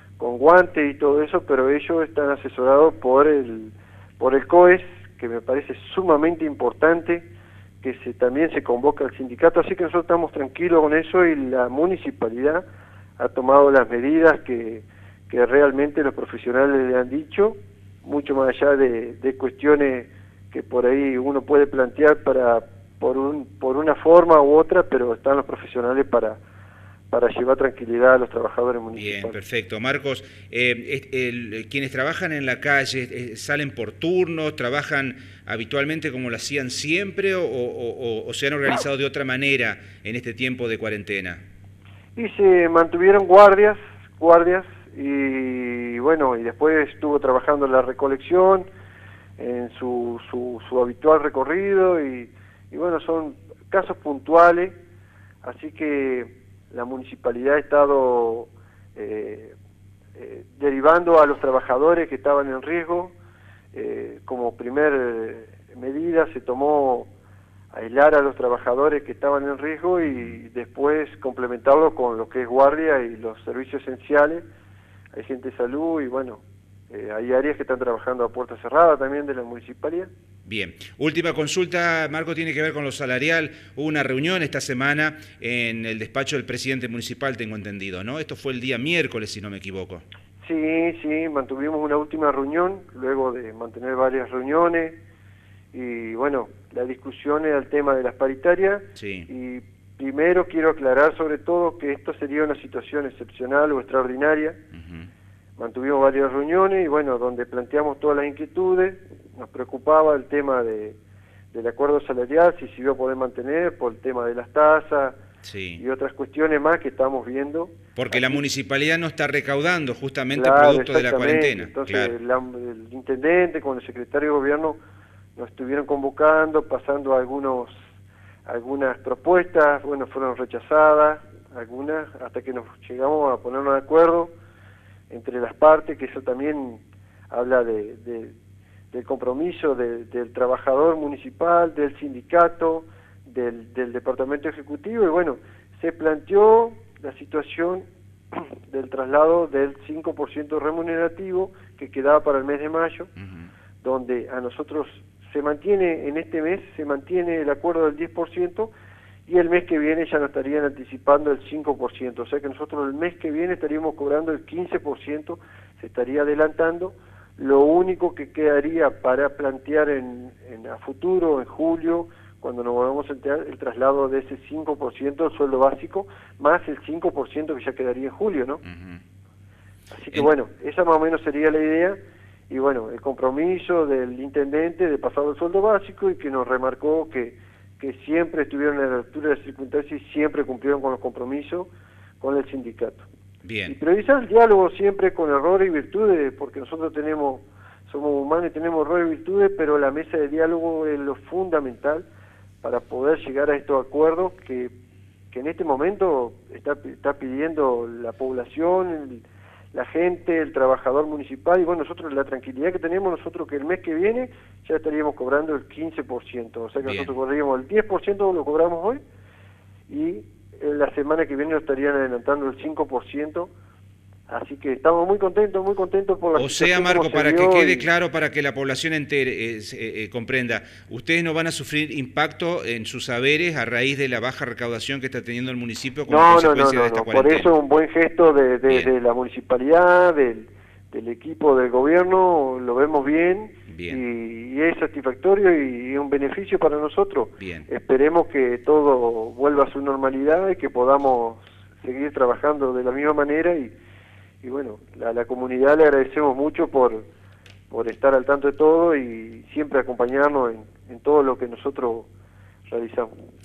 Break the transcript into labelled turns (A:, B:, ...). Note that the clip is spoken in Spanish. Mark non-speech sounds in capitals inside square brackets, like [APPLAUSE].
A: con guantes y todo eso, pero ellos están asesorados por el, por el COES, que me parece sumamente importante, que se, también se convoca al sindicato, así que nosotros estamos tranquilos con eso y la municipalidad ha tomado las medidas que, que realmente los profesionales le han dicho, mucho más allá de, de cuestiones que por ahí uno puede plantear para por, un, por una forma u otra, pero están los profesionales para para llevar tranquilidad a los trabajadores municipales.
B: Bien, perfecto. Marcos, eh, quienes trabajan en la calle eh, salen por turnos, trabajan habitualmente como lo hacían siempre o, se han organizado de otra manera en este tiempo de cuarentena?
A: Y se mantuvieron guardias, guardias, y bueno, y después estuvo trabajando en la recolección, en su, su, habitual recorrido, y bueno, son casos puntuales, así que la municipalidad ha estado eh, eh, derivando a los trabajadores que estaban en riesgo. Eh, como primer medida se tomó aislar a los trabajadores que estaban en riesgo y después complementarlo con lo que es guardia y los servicios esenciales. Hay gente de salud y bueno, eh, hay áreas que están trabajando a puerta cerrada también de la municipalidad.
B: Bien, última consulta, Marco, tiene que ver con lo salarial. Hubo una reunión esta semana en el despacho del presidente municipal, tengo entendido, ¿no? Esto fue el día miércoles, si no me equivoco.
A: Sí, sí, mantuvimos una última reunión, luego de mantener varias reuniones, y bueno, la discusión era el tema de las paritarias,
B: sí.
A: y primero quiero aclarar sobre todo que esto sería una situación excepcional o extraordinaria. Mantuvimos varias reuniones y bueno, donde planteamos todas las inquietudes, nos preocupaba el tema de, del acuerdo salarial, si se iba a poder mantener por el tema de las tasas y otras cuestiones más que estamos viendo.
B: Porque la municipalidad no está recaudando justamente producto de la cuarentena.
A: Entonces el intendente con el secretario de gobierno nos estuvieron convocando, pasando algunos algunas propuestas, bueno, fueron rechazadas, algunas, hasta que nos llegamos a ponernos de acuerdo entre las partes, que eso también habla de del compromiso del trabajador municipal, del sindicato, del, departamento ejecutivo. Y bueno, se planteó la situación [CLEARS THROAT] del traslado del 5% remunerativo que quedaba para el mes de mayo, donde a nosotros se mantiene, en este mes se mantiene el acuerdo del 10% y el mes que viene ya nos estarían anticipando el 5%, o sea que nosotros el mes que viene estaríamos cobrando el 15%, se estaría adelantando, lo único que quedaría para plantear en, a futuro, en julio, cuando nos volvamos a enterar, el traslado de ese 5% del sueldo básico, más el 5% que ya quedaría en julio, ¿no? Así que bueno, esa más o menos sería la idea, y bueno, el compromiso del intendente de pasar el sueldo básico y que nos remarcó que, que siempre estuvieron en la altura de las circunstancias y siempre cumplieron con los compromisos con el sindicato.
B: Bien.
A: Y priorizar el diálogo siempre con errores y virtudes, porque nosotros tenemos, somos humanos y tenemos errores y virtudes, pero la mesa de diálogo es lo fundamental para poder llegar a estos acuerdos que, que en este momento está, está pidiendo la población, la gente, el trabajador municipal, y bueno, nosotros la tranquilidad que tenemos nosotros que el mes que viene ya estaríamos cobrando el 15%, o sea que nosotros cobraríamos el 10% lo cobramos hoy, y la semana que viene lo estarían adelantando el 5%, así que estamos muy contentos, muy contentos por la
B: O sea, Marco, para que quede claro, para que la población entera eh, eh, comprenda, ustedes no van a sufrir impacto en sus saberes a raíz de la baja recaudación que está teniendo el municipio como consecuencia de esta
A: no, Por eso un buen gesto de, la municipalidad, del, del equipo del gobierno, lo vemos bien y, es satisfactorio y, un beneficio para nosotros.
B: Bien.
A: Esperemos que todo vuelva a su normalidad y que podamos seguir trabajando de la misma manera y, y bueno, a la comunidad le agradecemos mucho por, por estar al tanto de todo y siempre acompañarnos en, en todo lo que nosotros realizamos.